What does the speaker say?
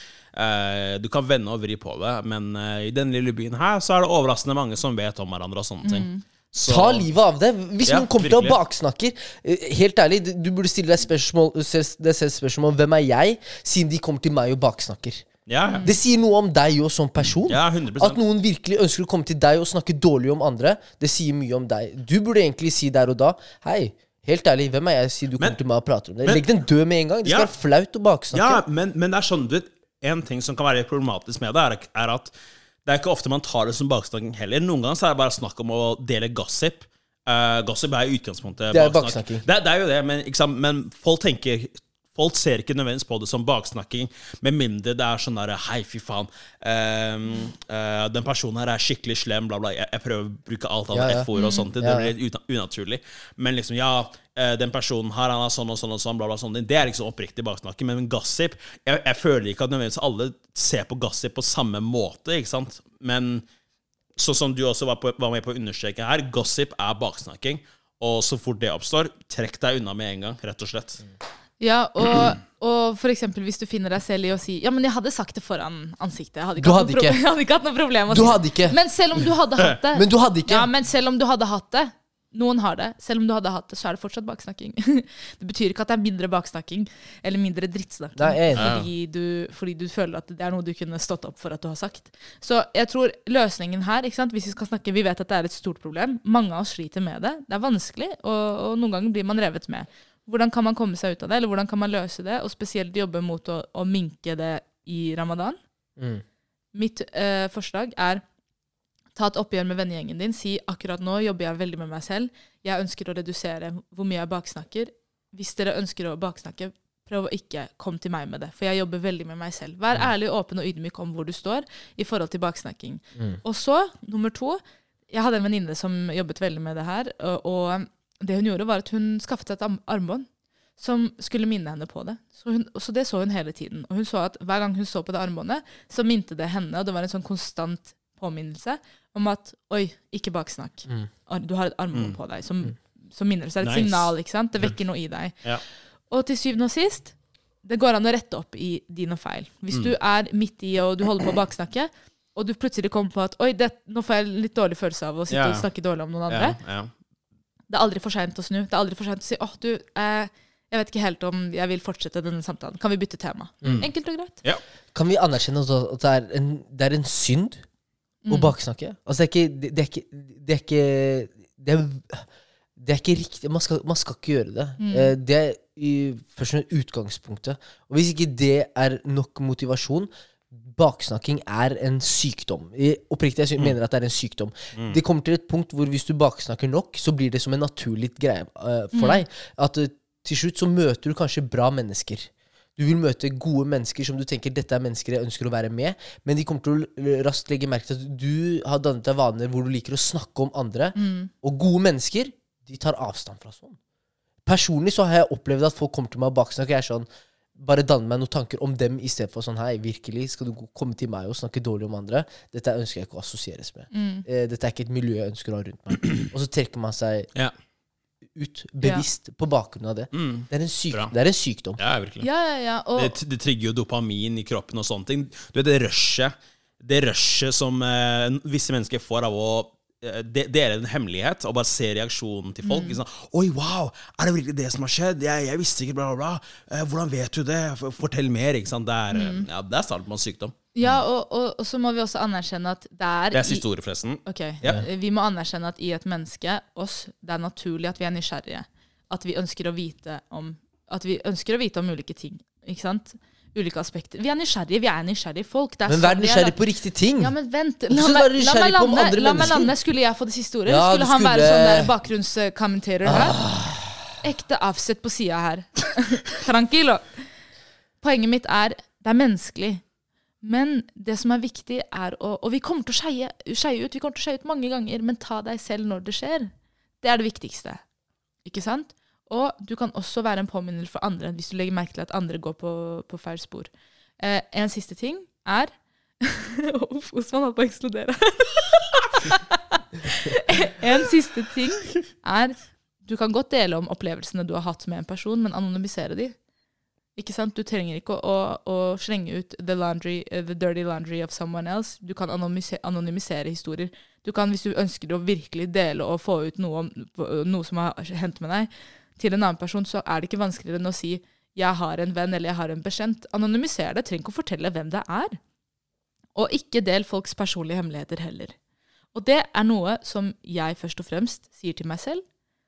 eh, Du kan vende og vri på det, men eh, i den lille byen her så er det overraskende mange som vet om hverandre og sånne ting. Så- Mm. Ta livet av deg. Hvis Ja, noen kommer til å virkelig. baksnakke eh, Helt ærlig, du- du burde stille deg spørsmål, selv- deg selv spørsmål hvem er jeg, siden de kommer til meg og baksnakker. Ja, ja. Det sier noe om deg jo som person. Ja, 100%. At noen virkelig ønsker å komme til deg og snakke dårlig om andre, det sier mye om deg. Du burde egentlig si der og da Hei, helt ærlig, hvem er jeg? Si du Men- kommer til meg og prater om det. men- Legg den død med en gang. Det skal Ja. være flaut å baksnakke. Ja, men, men det er sånn, du vet, en ting som kan være litt problematisk med det, er, er at det er ikke ofte man tar det som baksnakking heller. Noen ganger så er det bare snakk om å dele gossip. Eh, gossip er i utgangspunktet Det er baksnakk. baksnakking. Det, det er jo det, men, ikke sant? men folk tenker Folk ser ikke nødvendigvis på det som baksnakking, med mindre det er sånn derre Hei, fy faen. ehm, eh, den personen her er skikkelig slem, bla, bla. Jeg, jeg prøver å bruke alt av Ja, ja. F-ord og sånt. Det Ja, blir ja. litt una- unaturlig. Men liksom, ja, eh, den personen her, han er sånn og sånn og sånn, bla, bla, sånn. Det er liksom oppriktig baksnakking. Men gossip jeg, jeg føler ikke at nødvendigvis alle ser på gossip på samme måte, ikke sant? Men sånn som du også var, på, var med på å understreke her, gossip er baksnakking. Og så fort det oppstår, trekk deg unna med en gang, rett og slett. Ja, og, og for eksempel hvis du finner deg selv i å si Ja, men jeg hadde sagt det foran ansiktet. Jeg hadde ikke, Du hatt, hadde noe ikke. proble- jeg hadde ikke hatt noe problem. å Du si det. hadde ikke. Men selv om du hadde hatt det Men du hadde ikke. Ja, men selv om du hadde hatt det Noen har det. Selv om du hadde hatt det, så er det fortsatt baksnakking. det betyr ikke at det er mindre baksnakking eller mindre drittsnakking Nei, jeg er enig. fordi, du, fordi du føler at det er noe du kunne stått opp for at du har sagt. Så jeg tror løsningen her ikke sant? Hvis Vi skal snakke, vi vet at det er et stort problem. Mange av oss sliter med det. Det er vanskelig, og, og noen ganger blir man revet med. Hvordan kan man komme seg ut av det, eller hvordan kan man løse det? Og spesielt jobbe mot å, å minke det i ramadan. Mm. Mitt eh, forslag er ta et oppgjør med vennegjengen din. Si akkurat nå jobber jeg veldig med meg selv. Jeg ønsker å redusere hvor mye jeg baksnakker. Hvis dere ønsker å baksnakke, prøv å ikke komme til meg med det. For jeg jobber veldig med meg selv. Vær ærlig, åpen og ydmyk om hvor du står i forhold til baksnakking. Og så, nummer to Jeg hadde en venninne som jobbet veldig med det her. Og, og det hun gjorde, var at hun skaffet seg et arm- armbånd som skulle minne henne på det. Så, hun, så det så hun hele tiden. Og hun så at hver gang hun så på det armbåndet, så minte det henne, og det var en sånn konstant påminnelse om at oi, ikke baksnakk. Ar- Du har et armbånd på deg som, som minnelse. Det er et Nice. signal, ikke sant? Det vekker noe i deg. Ja. Og til syvende og sist, det går an å rette opp i dine feil. Hvis Mm. du er midt i og du holder på å baksnakke, og du plutselig kommer på at oi, det, nå får jeg litt dårlig følelse av å sitte Ja. og snakke dårlig om noen andre. Ja, ja. Det er aldri for seint å snu. Det er aldri for sent å si åh, du, eh, jeg vet ikke helt om jeg vil fortsette denne samtalen. Kan vi bytte tema? Mm. Enkelt og greit. ja. Kan vi anerkjenne også at det er en, det er en synd å baksnakke? Altså, det er ikke Det, det er ikke Det er ikke det er, Det er ikke riktig. Man skal, man skal ikke gjøre det. Eh, Det er i, først og fremst utgangspunktet. Og hvis ikke det er nok motivasjon Baksnakking er en sykdom. I- Oppriktig, jeg sy- mener at det er en sykdom. Det kommer til et punkt hvor hvis du baksnakker nok, så blir det som en naturlig greie eh, for deg. At eh, til slutt så møter du kanskje bra mennesker. Du vil møte gode mennesker som du tenker dette er mennesker jeg ønsker å være med, men de kommer til å raskt legge merke til at du har dannet deg vaner hvor du liker å snakke om andre. Og gode mennesker, de tar avstand fra sånn. Personlig så har jeg opplevd at folk kommer til meg og baksnakker. Jeg er sånn, bare danne meg noen tanker om dem istedenfor sånn Hei, virkelig, skal du gå- komme til meg og snakke dårlig om andre? Dette ønsker jeg ikke å assosieres med. Eh, Dette er ikke et miljø jeg ønsker å ha rundt meg. Og så trekker man seg Ja. ut bevisst på bakgrunn av det. Mm. Det, er en syk, Bra. det er en sykdom. ja, virkelig. Ja, ja, ja. Og, Det, det trigger jo dopamin i kroppen og sånne ting. Du vet det rushet Det rushet som eh, visse mennesker får av å eh, de- dele en hemmelighet og bare se reaksjonen til folk. ikke sant? 'Oi, wow! Er det virkelig det som har skjedd? Jeg, jeg visste ikke, bla, bla, bla. Eh, hvordan vet du det? F- Fortell mer. ikke sant? Det er, eh, ja, det er starten på en sykdom. ja og, og, og så må vi også anerkjenne at det er Det er siste ordet, forresten. Ok, Ja. Vi må anerkjenne at i et menneske, oss, det er naturlig at vi er nysgjerrige. At vi ønsker å vite om, at vi ønsker å vite om ulike ting. Ikke sant? Ulike aspekter. Vi er nysgjerrige, vi er nysgjerrige folk. Det er Men vær sånn vi er nysgjerrig lagt- på riktige ting. ja, men vent. La Hvorfor skal du meg, la, meg være nysgjerrig på om lande, andre la meg mennesker? lande. Sånn, Skulle jeg få det siste ordet? Ja, eller skulle du han være skulle- Ah. sånn der bakgrunnskommenterer her? Ekte avsett på sida her. Tranquilo. Poenget mitt er det er menneskelig. Men det som er viktig, er å Og vi kommer til å skeie skeie ut. Vi kommer til å skeie ut mange ganger, men ta deg selv når det skjer. Det er det viktigste. Ikke sant? Og du kan også være en påminner for andre hvis du legger merke til at andre går på, på feil spor. Eh, en siste ting er Uff, Osman holdt på å eksplodere. en siste ting er Du kan godt dele om opplevelsene du har hatt med en person, men anonymisere de. Ikke sant? Du trenger ikke å, å, å slenge ut the, laundry, eh, the dirty laundry of someone else. Du kan anonymise, anonymisere historier. Du kan, hvis du ønsker å virkelig dele og få ut noe, om, noe som har hendt med deg, til en annen person, så er det ikke vanskeligere enn å si 'jeg har en venn' eller 'jeg har en bekjent'. Anonymiser det. Trenger ikke å fortelle hvem det er. Og ikke del folks personlige hemmeligheter heller. Og det er noe som jeg først og fremst sier til meg selv,